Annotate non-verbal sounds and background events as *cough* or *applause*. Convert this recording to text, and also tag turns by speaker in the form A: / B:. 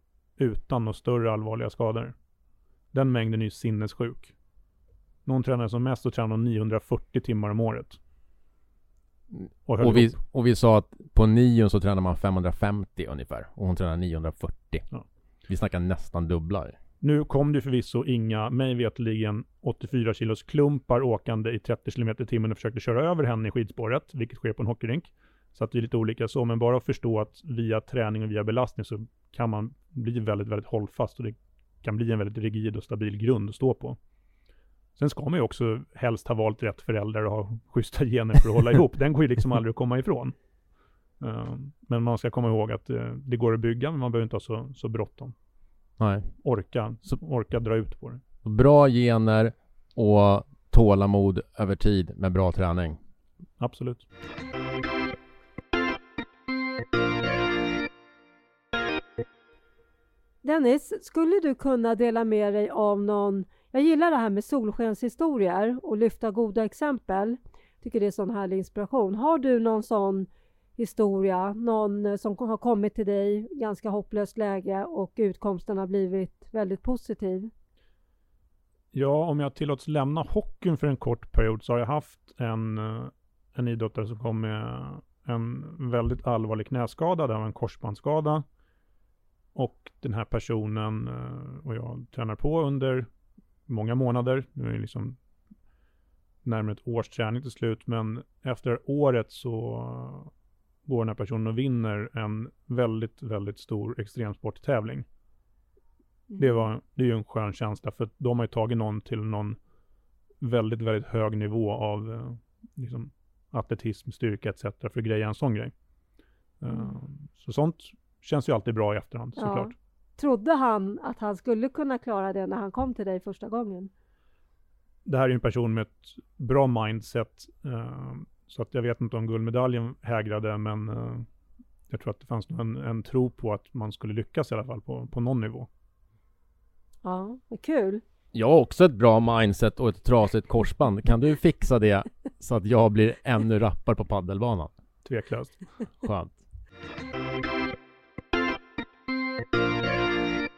A: Utan några större allvarliga skador. Den mängden är ju sinnessjuk. När hon tränade som mest så tränade hon 940 timmar om året. Och,
B: Och vi, och vi sa att på nion så tränar man 550 ungefär och hon tränar 940.
A: Ja.
B: Vi snackar nästan dubbla.
A: Nu kom det förvisso inga, mig vetligen 84 kilos klumpar åkande i 30 km i timmen och försökte köra över henne i skidspåret, vilket sker på en hockeyrink. Så att det är lite olika så, men bara att förstå att via träning och via belastning så kan man bli väldigt, väldigt hållfast och det kan bli en väldigt rigid och stabil grund att stå på. Sen ska man ju också helst ha valt rätt föräldrar och ha schyssta gener för att hålla *laughs* ihop. Den går ju liksom aldrig att komma ifrån. Eh, Men man ska komma ihåg att eh, det går att bygga, men man behöver inte ha så, så bråttom.
B: Nej.
A: Orka, orka dra ut på det.
B: Bra gener och tålamod över tid med bra träning.
A: Absolut.
C: Dennis, skulle du kunna dela med dig av någon... Jag gillar det här med solskenshistorier och lyfta goda exempel. tycker det är sån härlig inspiration. Har du någon sån historia, någon eh, som har kommit till dig i ganska hopplöst läge och utkomsten har blivit väldigt positiv?
A: Ja, om jag tillåts lämna hockeyn för en kort period så har jag haft en, eh, en idrottare som kom med en väldigt allvarlig knäskada, det var en korsbandsskada. Och den här personen eh, och jag tränar på under många månader. Nu är det liksom närmare ett års träning till slut, men efter året så går den här personen och vinner en väldigt, väldigt stor extremsporttävling. Det, var, det är ju en skön känsla för de har ju tagit någon till någon väldigt, väldigt hög nivå av eh, liksom, atletism, styrka etc. för att greja en sån grej. Eh, så sånt känns ju alltid bra i efterhand
C: Ja.
A: såklart.
C: Trodde han att han skulle kunna klara det när han kom till dig första gången?
A: Det här är ju en person med ett bra mindset. eh, så att jag vet inte om guldmedaljen hägrade men eh, jag tror att det fanns nog en, en tro på att man skulle lyckas i alla fall på, på någon nivå.
C: Ja, vad kul.
B: Jag har också ett bra mindset och ett trasigt korsband. Kan du fixa det så att jag blir ännu rappare på paddelbanan?
A: Tveklöst.
B: Skönt.